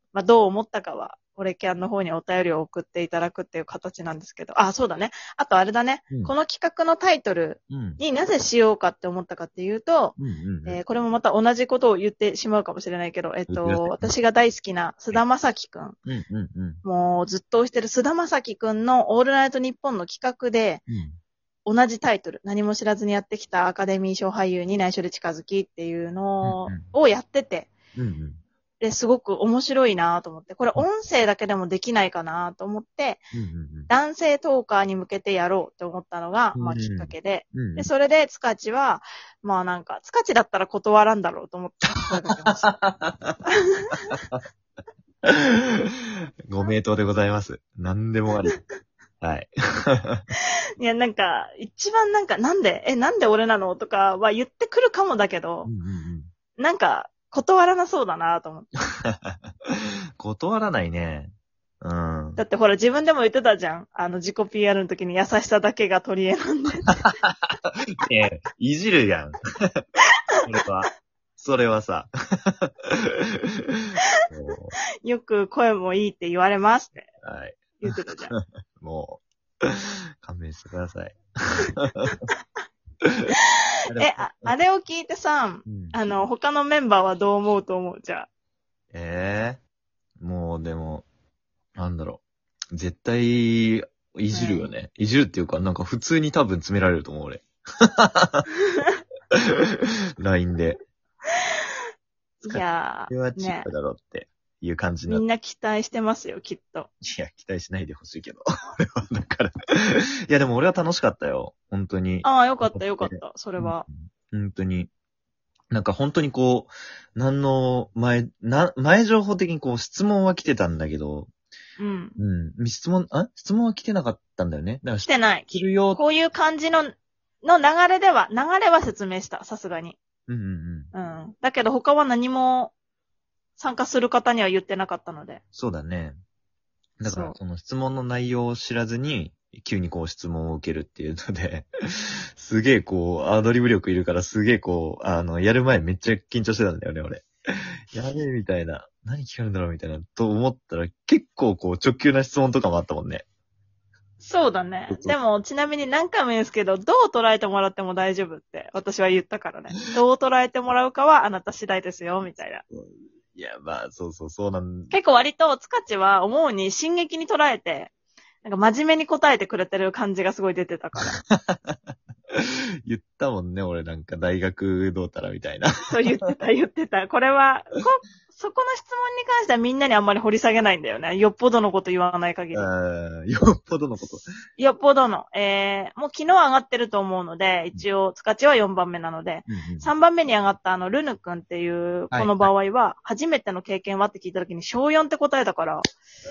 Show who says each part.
Speaker 1: まあ、どう思ったかは、俺キャンの方にお便りを送っていただくっていう形なんですけど、あ、そうだね。あとあれだね。
Speaker 2: うん
Speaker 1: この企画のタイトル
Speaker 2: うん。
Speaker 1: になぜしようかって思ったかっていうと、
Speaker 2: うんうんうん。
Speaker 1: えーこれもまた同じことを言ってしまうかもしれないけど、えっと、私が大好きな菅田正樹くん。
Speaker 2: うんうんうん。
Speaker 1: もうずっと推してる菅田正樹くんのオールナイトニッポンの企画で、
Speaker 2: うん。
Speaker 1: 同じタイトル、何も知らずにやってきたアカデミー賞俳優に内緒で近づきっていうのをやってて、
Speaker 2: うんうん。
Speaker 1: で、すごく面白いなと思って、これ音声だけでもできないかなと思って、男性トーカーに向けてやろうって思ったのが、まあ
Speaker 2: うん
Speaker 1: きっかけで、で、それで塚地は、まあなんか、塚地だったら断らんだろうと思って。
Speaker 2: ご名答でございます。何でもあり。はい。
Speaker 1: いや、なんか、一番なんか、なんで、え、なんで俺なのとかは言ってくるかもだけど
Speaker 2: うん、うんうん。
Speaker 1: なんか、断らなそうだなと思って。
Speaker 2: 断らないね。うん。
Speaker 1: だってほら、自分でも言ってたじゃん。あの、自己 PR の時に優しさだけが取り柄なんで。
Speaker 2: ねえ、いじるやん。それは。それはさ。も
Speaker 1: よく声もいいって言われますって
Speaker 2: うはい。
Speaker 1: 言ってたじゃん。
Speaker 2: もう、勘弁してください。
Speaker 1: え、あ、あれを聞いてさ、
Speaker 2: うん
Speaker 1: あの、他のメンバーはどう思うと思う？じゃあ。
Speaker 2: ええもうでも、なんだろう。絶対、いじるよね。いじるっていうか、なんか普通に多分詰められると思う、俺。LINE で。
Speaker 1: いや
Speaker 2: これはチ
Speaker 1: ー、ね
Speaker 2: ップ。だろうっていう感じに。
Speaker 1: みんな期待してますよ、きっと。
Speaker 2: いや、期待しないでほしいけど。俺は、だから。いや、でも俺は楽しかったよ。本当に。
Speaker 1: ああ、よかった、よかった。それは。
Speaker 2: うん。本当に。なんか本当にこう、何の前、な、前情報的にこう質問は来てたんだけど、
Speaker 1: うん。
Speaker 2: うん。質問、あ？質問は来てなかったんだよね。だから
Speaker 1: 来てない。
Speaker 2: 知るよ。
Speaker 1: こういう感じの、の流れでは、流れは説明した、さすがに。
Speaker 2: うんうんうん。
Speaker 1: うん。だけど他は何も参加する方には言ってなかったので。
Speaker 2: そうだね。だから
Speaker 1: そ
Speaker 2: の質問の内容を知らずに、急にこう質問を受けるっていうので、すげえこう、アドリブ力いるからすげえこう、あの、やる前めっちゃ緊張してたんだよね、俺。やべえ、みたいな。何聞かれるんだろうみたいな。と思ったら、結構こう、直球な質問とかもあったもんね。
Speaker 1: そうだねでも、ちなみに何回も言うんですけど、どう捉えてもらっても大丈夫って私は言ったからね。どう捉えてもらうかはあなた次第ですよ、みたいな。
Speaker 2: いや、まあ、そうそう、そうなん、
Speaker 1: 結構割と、つかちは思うに進撃に捉えて、なんか真面目に答えてくれてる感じがすごい出てたから。
Speaker 2: 言ったもんね、俺なんか大学どうたらみたいな。
Speaker 1: そう言ってた、言ってた。これは、こ、そこの質問に関してはみんなにあんまり掘り下げないんだよね。よっぽどのこと言わない限り。
Speaker 2: うんよっぽどのこと。
Speaker 1: よっぽどの。えー、もう昨日上がってると思うので、一応、つかちは4番目なので、
Speaker 2: うんうん
Speaker 1: 3番目に上がったあの、ルヌ君っていう、
Speaker 2: はい
Speaker 1: この場合は、初めての経験は？って聞いた時に小4って答えたから、